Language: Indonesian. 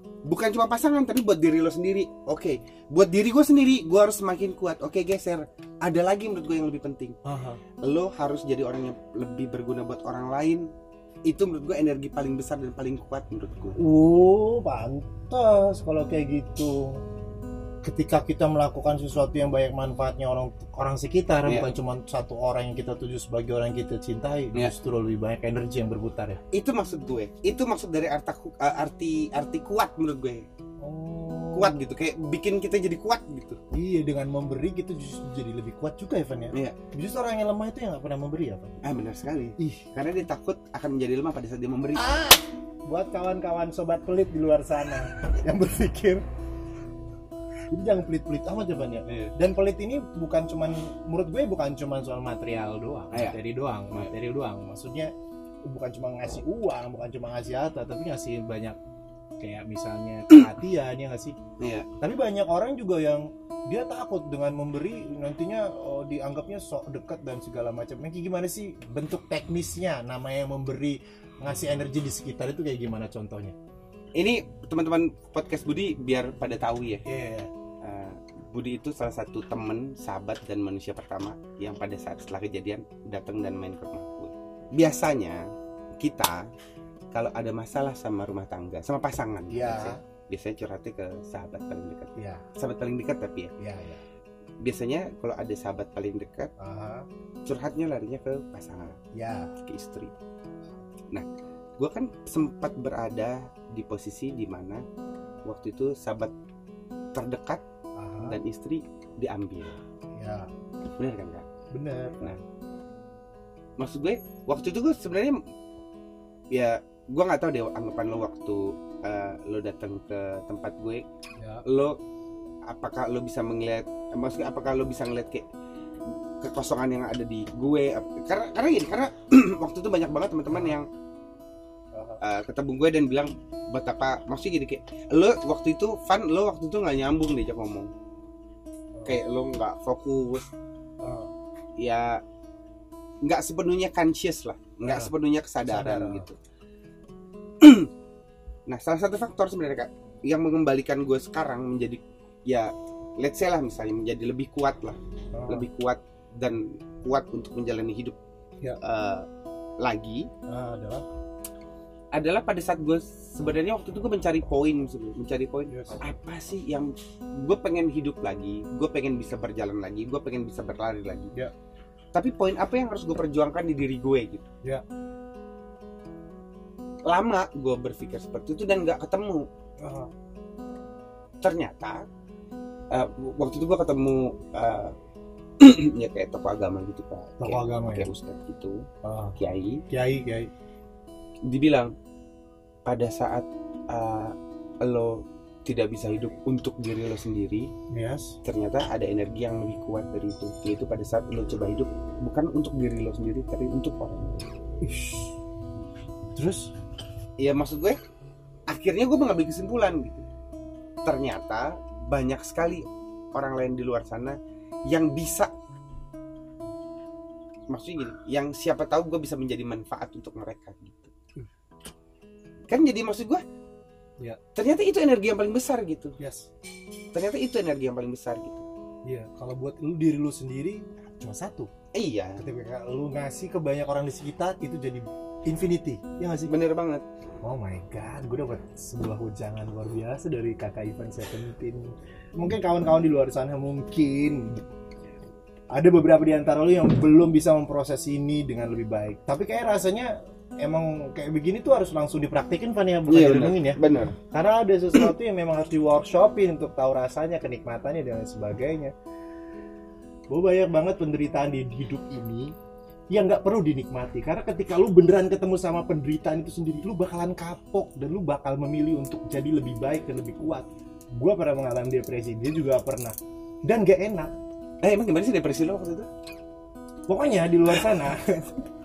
Bukan cuma pasangan, tapi buat diri lo sendiri. Oke, buat diri gue sendiri, gue harus semakin kuat. Oke, geser. Ada lagi menurut gue yang lebih penting. Aha. Lo harus jadi orang yang lebih berguna buat orang lain. Itu menurut gue energi paling besar dan paling kuat menurut gue. Uh, pantas kalau kayak gitu. Ketika kita melakukan sesuatu yang banyak manfaatnya orang orang sekitar, Iya. bukan cuma satu orang yang kita tuju sebagai orang yang kita cintai, Iya. justru lebih banyak energi yang berputar ya. Itu maksud gue. Itu maksud dari arti arti arti kuat menurut gue. Oh. Kuat gitu, kayak bikin kita jadi kuat gitu. Iya, dengan memberi gitu justru jadi lebih kuat juga Evan ya. Iya. Justru orang yang lemah itu yang nggak pernah memberi ya, Evan. Ah, benar sekali. Ih, Karena dia takut akan menjadi lemah pada saat dia memberi. buat kawan-kawan sobat pelit di luar sana yang berpikir jadi jangan pelit-pelit amat ya Van ya Iya. dan pelit ini bukan cuman menurut gue bukan cuman soal material doang Iya. materi doang Iya. materi doang maksudnya bukan cuma ngasih uang bukan cuma ngasih harta tapi ngasih banyak kayak misalnya perhatian ya nggak sih Iya. tapi banyak orang juga yang dia takut dengan memberi nantinya oh, dianggapnya sok dekat dan segala macam. Yang kayak gimana sih bentuk teknisnya namanya memberi ngasih energi di sekitar itu kayak gimana contohnya? Ini teman-teman podcast Budi biar pada tahu ya. Iya. Budi itu salah satu teman, sahabat dan manusia pertama yang pada saat setelah kejadian datang dan main ke rumah gue. Biasanya kita kalau ada masalah sama rumah tangga, sama pasangan, Iya. biasanya, biasanya curhatnya ke sahabat paling dekat. Iya, Sahabat paling dekat tapi ya. iya, iya. Biasanya kalau ada sahabat paling dekat, Aha. curhatnya larinya ke pasangan, Ya. ke istri. Nah, gue kan sempat berada di posisi di mana waktu itu sahabat terdekat. Dan istri diambil. Ya. Benar kan kak? Bener. Maksud gue waktu itu gue sebenarnya ya gue nggak tahu deh anggapan lo waktu eh, lo datang ke tempat gue, Ya. lo apakah lo bisa melihat, eh, maksudnya apakah lo bisa ngeliat kayak kekosongan yang ada di gue? Karena karena gini, karena waktu itu banyak banget teman-teman yang eh, ketemu gue dan bilang betapa maksudnya gini kayak lo waktu itu fun lo waktu itu nggak nyambung diajak ngomong kayak lo nggak fokus Ah. ya nggak sepenuhnya conscious lah nggak Ah, sepenuhnya kesadaran sadar, ah. gitu nah salah satu faktor sebenarnya kak yang mengembalikan gue sekarang menjadi ya let's say lah misalnya menjadi lebih kuat lah Ah. lebih kuat dan kuat untuk menjalani hidup Ya. eh, lagi Ah, adalah. Adalah pada saat gue sebenarnya waktu itu gue mencari poin sebenarnya mencari poin Yes. apa sih yang gue pengen hidup lagi gue pengen bisa berjalan lagi gue pengen bisa berlari lagi Ya. tapi poin apa yang harus gue perjuangkan di diri gue gitu Ya. lama gue berpikir seperti itu dan nggak ketemu Ah. ternyata eh, waktu itu gue ketemu eh, ya kayak tokoh agama gitu pak Tokoh kayak, agama, ya? ustadz gitu Ah. kiai Kiai, kiai. Dibilang pada saat eh, lo tidak bisa hidup untuk diri lo sendiri Yes. ternyata ada energi yang lebih kuat dari itu yaitu pada saat lo coba hidup bukan untuk diri lo sendiri tapi untuk orang lain. Terus? ya maksud gue akhirnya gue mengambil kesimpulan gitu ternyata banyak sekali orang lain di luar sana yang bisa maksudnya gini yang siapa tahu gue bisa menjadi manfaat untuk mereka gitu kan jadi maksud gua Iya. ternyata itu energi yang paling besar gitu. Yes. Ternyata itu energi yang paling besar gitu. Iya kalau buat lu diri lu sendiri cuma satu. Iya. Ketika lu ngasih ke banyak orang di sekitar itu jadi infinity. Ya nggak sih? Bener banget. Oh my god, gue dapat sebuah ujangan luar biasa dari kakak Ivan Seventeen. Mungkin kawan-kawan di luar sana mungkin. Ada beberapa di antara lu yang belum bisa memproses ini dengan lebih baik. Tapi kayak rasanya emang kayak begini tuh harus langsung dipraktekin Van ya, bukan Iya, direnungin ya. bener Karena ada sesuatu yang memang harus di workshopin untuk tahu rasanya, kenikmatannya dan lain sebagainya. Gue banyak banget penderitaan di hidup ini yang nggak perlu dinikmati. Karena ketika lu beneran ketemu sama penderitaan itu sendiri lu bakalan kapok dan lu bakal memilih untuk jadi lebih baik dan lebih kuat. Gue pernah mengalami depresi dia juga pernah. Dan gak enak. Eh emang gimana sih depresi lo waktu itu? Pokoknya di luar sana